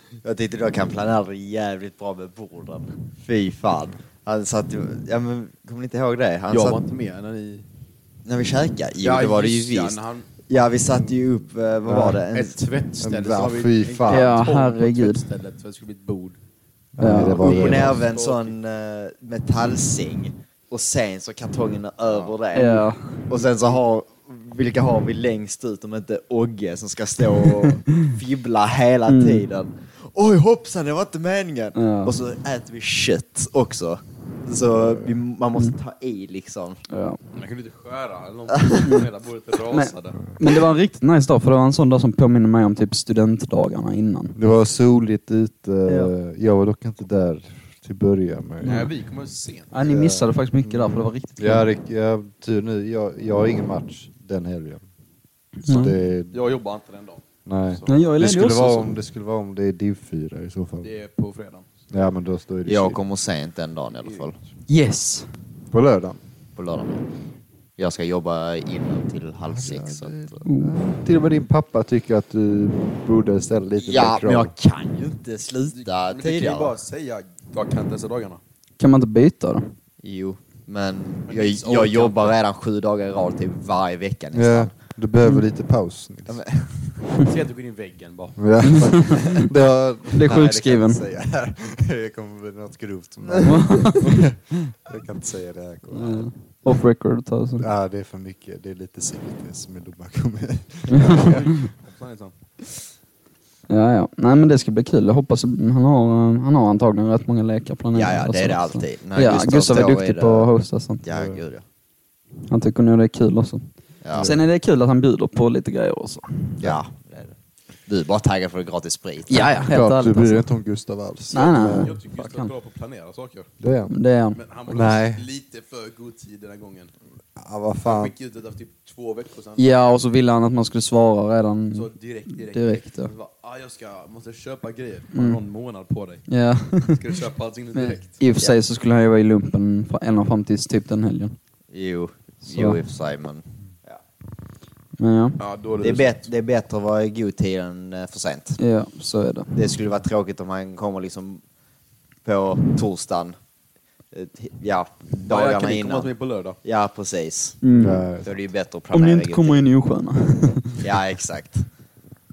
Jag tyckte då kan planera jävligt bra med borden. Fy fan. Han satt ju, ja men kommer ni inte ihåg det? Han Jag satt, var inte med när ni... när vi käkade? Alltså- Jo det var det ju just ja, visst. när han- Ja vi satte ju upp, eh, vad var det? En, Ett tvättställe. en- så har ja, vi fy en fan. Ja, kartong på herregud. tvättstället, så det skulle bli ett bord. Nej, det var upp och det. nervänd sån eh, metallsäng. Och sen så kartongerna över det. Ja. Och sen så har, vilka har vi längst ut om inte Ogge som ska stå och fibbla hela tiden. Oj hoppsan, det var inte meningen! Mm. Ja. Och så äter vi kött också. Så vi, man måste ta i liksom. Ja. Man kunde inte skära eller någonting. Hela bordet rasade. Mm. Men det var en riktigt nice dag, för det var en sån dag som påminner mig om typ studentdagarna innan. Det var soligt ute. Ja. Jag var dock inte där till början med. Nej, vi kommer sent. Ja, ni missade faktiskt mycket där, för det var riktigt Jag hade, jag, tur nu, jag, jag har ingen match den helgen. Så Nej. det, Jag jobbar inte den dagen. nej. Nej, jag är Det ledig skulle, också. vara så- om, det skulle vara om det är div 4 i så fall. Det är på fredag. Ja men då står det Jag shit. kommer sent den dagen i alla fall, Yes! På lördagen? på lördagen. Jag ska jobba innan till halv sex. Så att, Till och med din pappa tycker att du borde ställa lite ja, mer men krav. jag kan ju inte sluta Men du kan ju tidigare. bara säga, jag kan inte ens dagarna. Kan man inte byta då? Jo, men Men jag, Nils jag orkar jobbar redan sju dagar i rad, typ varje vecka nästan. Ja, du Mm. behöver lite paus Nils. Säg att du går in i väggen bara. Ja. det har, Bli sjukskriven. Nej, det kan jag inte säga. Jag kommer bli något grovt som det. Jag kan inte säga det här. Kolla. Mm. Off record. Ta det sen. Ja, det är för mycket. Det är lite sekretess med Lomma kommun. Hoppsan, hoppsan. Ja, ja. Nej, men det ska bli kul. Jag hoppas han har, eh, han har antagligen rätt många lekar planerade. Ja, ja, det är det Alltså, alltid. Ja, Gustav, är då duktig på att hosta sånt. Ja, gud ja. Han tycker nog det är kul också. Ja, Sen är det kul att han bjuder på lite grejer också. ja det är det. Du är bara taggad för gratis sprit. Ja, ja, helt Klart, du ärligt. bryr dig Alltså. inte om Gustav alls. Nej, nej, nej. Jag tycker Fuck Gustav är han. bra på att planera saker. Det är han. Det är han. Men han var Nej. kanske lite för god tid den här gången. Ja, vad Han fan. skickade ut det efter typ två veckor sedan. Ja, och så ville han att man skulle svara redan. Så direkt, direkt. Direkt, ja. Så bara, ah, jag ska, måste köpa grejer. Man har någon månad på dig. Ja. Ska du köpa allting nu Men direkt? I och för sig så skulle han ju vara i lumpen fra- ända fram tills typ den helgen. Jo, Så. jo i och för sig, men... Men ja, Ja, då är Det det, är, bet- det är bättre att vara i god tid än eh, för sent. ja så är det. Det skulle vara tråkigt om han kommer liksom på torsdagen. eh, t- Ja, Ja, jag kan dagarna ni komma till innan. mig på lördag? Ja, precis. Nej. Då är det ju bättre att Mm. Om planera ni i inte god kommer tid. in i osköna. Ja, exakt.